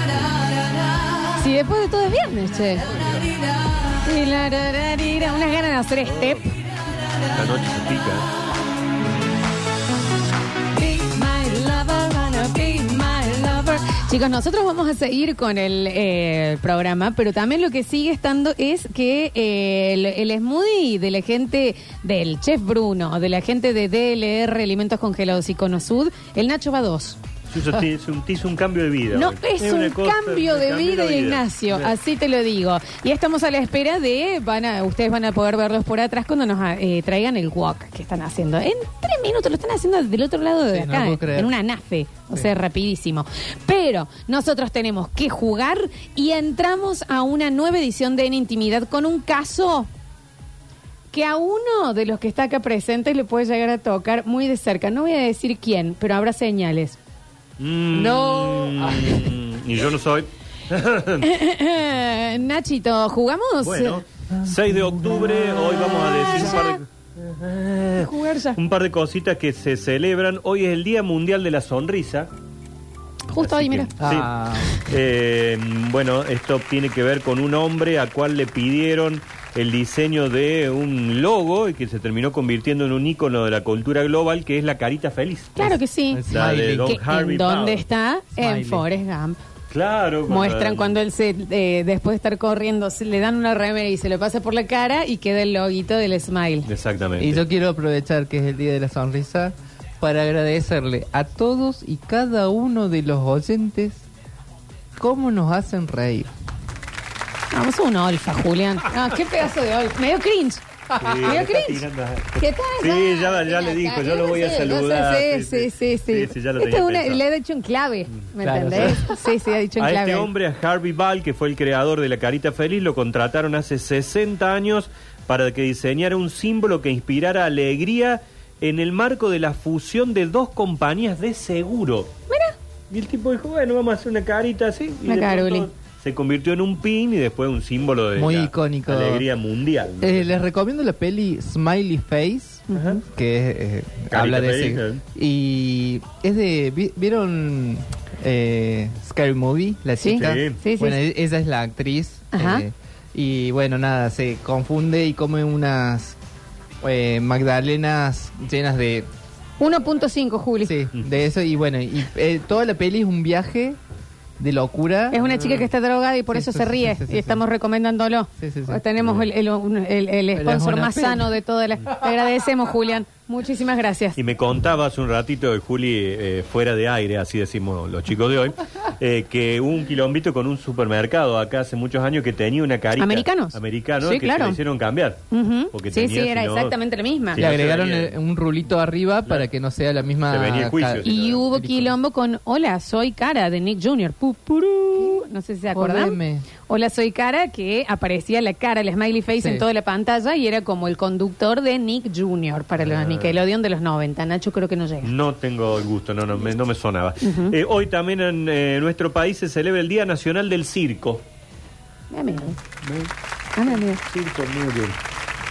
Si después de todo es viernes, che. Y la, ra, ra, ri, ra, unas ganas de hacer step. La noche se pica. Be my lover, wanna be my lover. Chicos, nosotros vamos a seguir con el eh, programa, pero también lo que sigue estando es que eh, el, el smoothie de la gente del Chef Bruno, de la gente de DLR, Alimentos Congelados y Conosud, el Nacho va dos. Sí, yo te- es un, te hizo un cambio de vida. No, hoy. es un una cosa, cambio te de cambió vida, la Ignacio, Bien. así te lo digo. Y estamos a la espera de, van a, ustedes van a poder verlos por atrás cuando nos eh, traigan el wok que están haciendo. En tres minutos lo están haciendo del otro lado de Sí, no lo acá, eh, puedo creer. en una nafe, o Sí. sea, rapidísimo. Pero nosotros tenemos que jugar y entramos a una nueva edición de En Intimidad con un caso que a uno de los que está acá presente le puede llegar a tocar muy de cerca. No voy a decir quién, pero habrá señales. Mm, No. Y yo no soy. Nachito, ¿jugamos? Bueno, 6 de octubre, hoy vamos a decir un par de, Jugar ya. un par de cositas que se celebran. Hoy es el Día Mundial de la Sonrisa. Justo Así hoy, que, mira. sí. Ah. Eh, bueno, esto tiene que ver con un hombre a cual le pidieron el diseño de un logo y que se terminó convirtiendo en un ícono de la cultura global, que es la carita feliz. Claro que sí. Es- La de Smiley. Don Que Harvey ¿En dónde Powell. está? Smiley. En Forrest Gump. Claro. con Muestran la- cuando él se, eh, después de estar corriendo, se le dan una remera y se lo pasa por la cara y queda el loguito del smile. Exactamente. Eh, Y yo quiero aprovechar que es el Día de la Sonrisa para agradecerle a todos y cada uno de los oyentes cómo nos hacen reír. Vamos a un olfa, Julián. No, qué pedazo de olfa. Medio cringe. Sí, Medio está cringe. tirando a- Ah, ¿Qué tal? Ah, Sí, ya, ya le dijo, yo lo voy a Sí, saludar. Sí, sí, sí. sí, sí, ya lo Esta es tenía una- pensado. le ha dicho en clave, ¿me Claro, entendés? Sí, sí, ha dicho en A clave. este hombre, a Harvey Ball, que fue el creador de la carita feliz, lo contrataron hace 60 años para que diseñara un símbolo que inspirara alegría en el marco de la fusión de dos compañías de seguro. Mira, Y el tipo dijo, bueno, vamos a hacer una carita así. y Una de pronto caruli. Se convirtió en un pin y después un símbolo de Muy la icónico. alegría mundial. ¿no? Eh, les recomiendo la peli Smiley Face, que es, eh, Carita habla de feliz, ese- ¿eh? Y es de... vi- ¿Vieron eh, Scary Movie? La Sí. chica. Sí. Sí, sí, Bueno, sí. e- ella es la actriz. Ajá. eh, y bueno, nada, se confunde y come unas eh, magdalenas llenas de 1.5, Juli. Sí, de eso y bueno, y eh, toda la peli es un viaje de locura. Es una chica que está drogada y por Sí, eso sí, se sí, ríe sí, y sí, sí. estamos recomendándolo. Pues Sí, sí, sí. Tenemos el, el- un- el- el Pero es sponsor una más pena. sano de todas las... Te agradecemos, Julián. Muchísimas gracias. Y me contaba hace un ratito de Juli, eh, fuera de aire, así decimos los chicos de hoy, eh, que hubo un quilombito con un supermercado acá hace muchos años que tenía una carita. ¿Americanos? Americanos, Sí, que claro. se le hicieron cambiar. Ujú. Porque Sí, tenía, sí, era si no, exactamente la misma. Sí, Le no se agregaron veía. eh, un rulito arriba para que no sea la misma. Se venía el juicio, ca- sí. Y claro. hubo Película. quilombo con Hola, soy cara de Nick Jr. Pu, purú. No sé si se acuerdan. Jodeme. Hola, soy cara, que aparecía la cara, el smiley face Sí. en toda la pantalla y era como el conductor de Nick Jr. para Ah. los Nickelodeon de los 90. Nacho creo que no llega. No tengo el gusto, no, no, me, no me sonaba. Eh, hoy también en eh, nuestro país se celebra el Día Nacional del Circo. Mira, mira. Ah, mira, mira. Circo Muriel.